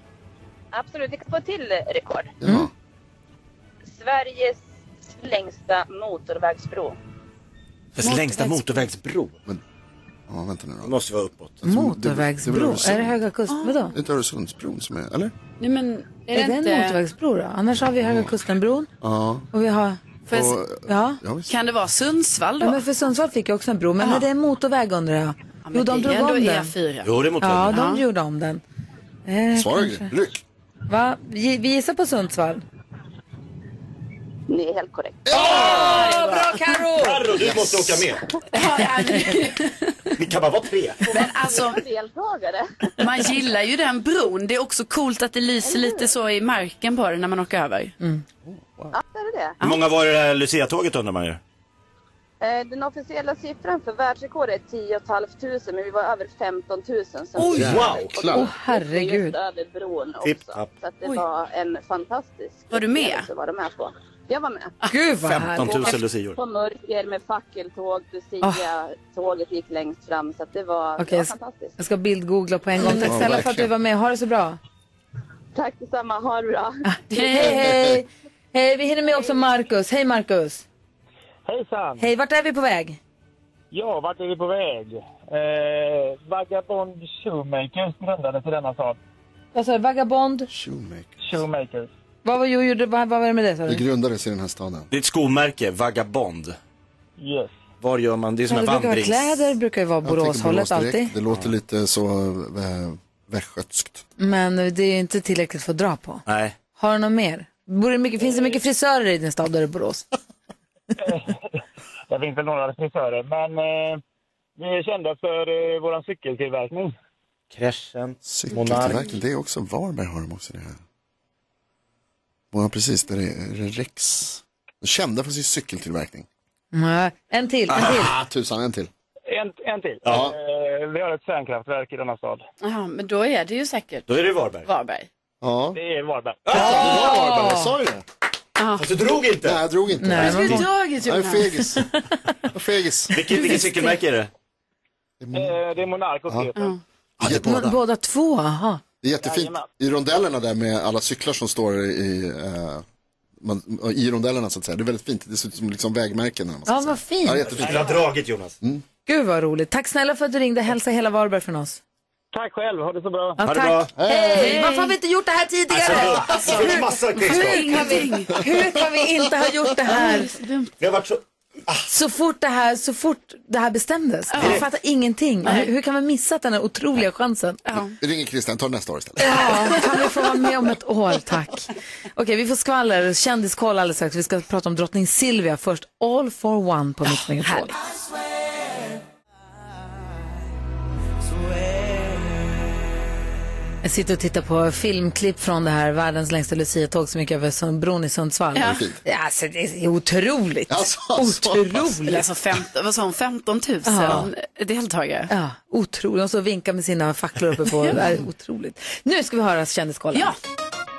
Absolut, vi kan få ett till eh, rekord. Mm. Sveriges längsta motorvägsbro. Dess längsta motorvägsbro. Men, ja, vänta nu då. Det måste vara uppåt. Motorvägsbro? är det Höga Kust? Ah. Vadå? Det är inte Öresundsbron som är, eller? Nej, men Är det, en motorvägsbro då? Annars har vi Höga Kusten-bron Ja. och vi har... Får jag Och- se- Ja. Kan det vara Sundsvall då? Nej, men för Sundsvall fick jag också en bro, men Ja. är det en motorväg undrar jag? men jo, de det är drog ändå E om den. E4. Jo, det är motorvägen. Ja, de Ja. gjorde om den. Eh, Svara kanske. Ryck! Va? Vi vi gissar på Sundsvall. Det är helt korrekt. Åh, bra Karo! Carro, du måste åka med. Ni kan bara vara tre. Men alltså, man gillar ju den bron. Det är också coolt att det lyser lite så i marken på den när man åker över. Mm. Ja, det är det. Hur många var det där Lucia-tåget undrar man ju? Eh, Den officiella siffran för världsrekordet är 10 500 men vi var över 15 000. Sen Oj, wow! Klar. Åh, herregud. över bron också. Tipp, tapp. Så att det var en fantastisk Var du med? upplevelse att vara med på. Jag var med. Gud vad härligt. 15 000 lucior. På mörker med fackeltåg, Lucia, tåget gick längst fram så att det var, det Okej, var jag s- fantastiskt. jag ska bildgoogla på en gång. Tack Ja, snälla för att du verkligen. var med. Ha det så bra. Tack detsamma, ha det bra. Hej, hej. Hej, vi hinner med också Markus. Hej Markus. Hejsan! Hej, vart är vi på väg? Ja, vart är vi på väg? Eh, Vagabond Shoemakers grundades i denna stad. Vad sa du? Vagabond? Shoemakers. Vad var, jo, gjorde, vad, vad var det med det sa Det du? grundades i den här staden. Det är ett skomärke, Vagabond. Yes. Var gör man? Det är som Ja, en det brukar vara vandrings... kläder, brukar ju vara Jag tänker Borås Boråshållet direkt. alltid. Det låter lite så äh, västgötskt. Men det är ju inte tillräckligt för att dra på. Nej. Har du något mer? Bor det mycket, finns det mycket frisörer i din stad där i Borås? Det finns väl några frisörer, men eh, vi är kända för eh, vår cykeltillverkning. Kraschen, Cykeltillverkning, det är också Varberg har de också det här. Ja, precis, där är är det Rex. De är Kända för sin cykeltillverkning. Nej, En till, en till. Ah, tusan, en till. En, en till. Ja. Eh, vi har ett kärnkraftverk i denna stad. Ja, men då är det ju säkert Då är det Varberg. Varberg. Ja. Det är Varberg. Ah! Varberg, jag sa ju det. Ja. du drog inte? Nej, jag drog inte. Nej, Jag men drog- vad- Dragit, Jag är Jonas. fegis. Jag är fegis. Vilket, vilket cykelmärke är det? Eh, det är Monark och Peter. Båda. båda två, aha. Det är jättefint. I rondellerna där med alla cyklar som står i, eh, man, i rondellerna så att säga. Det är väldigt fint. Det ser ut som liksom vägmärken. När man Ja, vad fint. Ja, jättefint. Jag har dragit Jonas. Gud vad roligt. Tack snälla för att du ringde. Hälsa hela Varberg från oss. Tack själv, ha det så bra. Ja, tack. Hej. Varför har vi inte gjort det här tidigare? Alltså, det är massa kunskap. Alltså, hur, kan vi, hur kan vi inte ha gjort det här? Vi har varit så... Så fort det här, så fort det här bestämdes. Ja. Jag fattar ingenting. Hur, hur kan vi missa den här otroliga chansen? Vi ringer Christian, tar nästa år istället. Ja, kan vi få vara med om ett år, tack. Okej, vi får skvaller, kändiskoll alldeles strax. Vi ska prata om drottning Silvia först. All for one på Mix Megapol. Jag sitter och tittar på filmklipp från det här världens längsta luciatåg som gick över Sund- bron i Sundsvall. Ja. Det är fint. Ja. Alltså, det är otroligt. Eller otroligt. Alltså fem, vad sa hon, 15 000 Ja. deltagare? Ja, otroligt. De står och vinkar med sina facklor uppe på. Det är otroligt. Nu ska vi höra kändiskollen. Ja.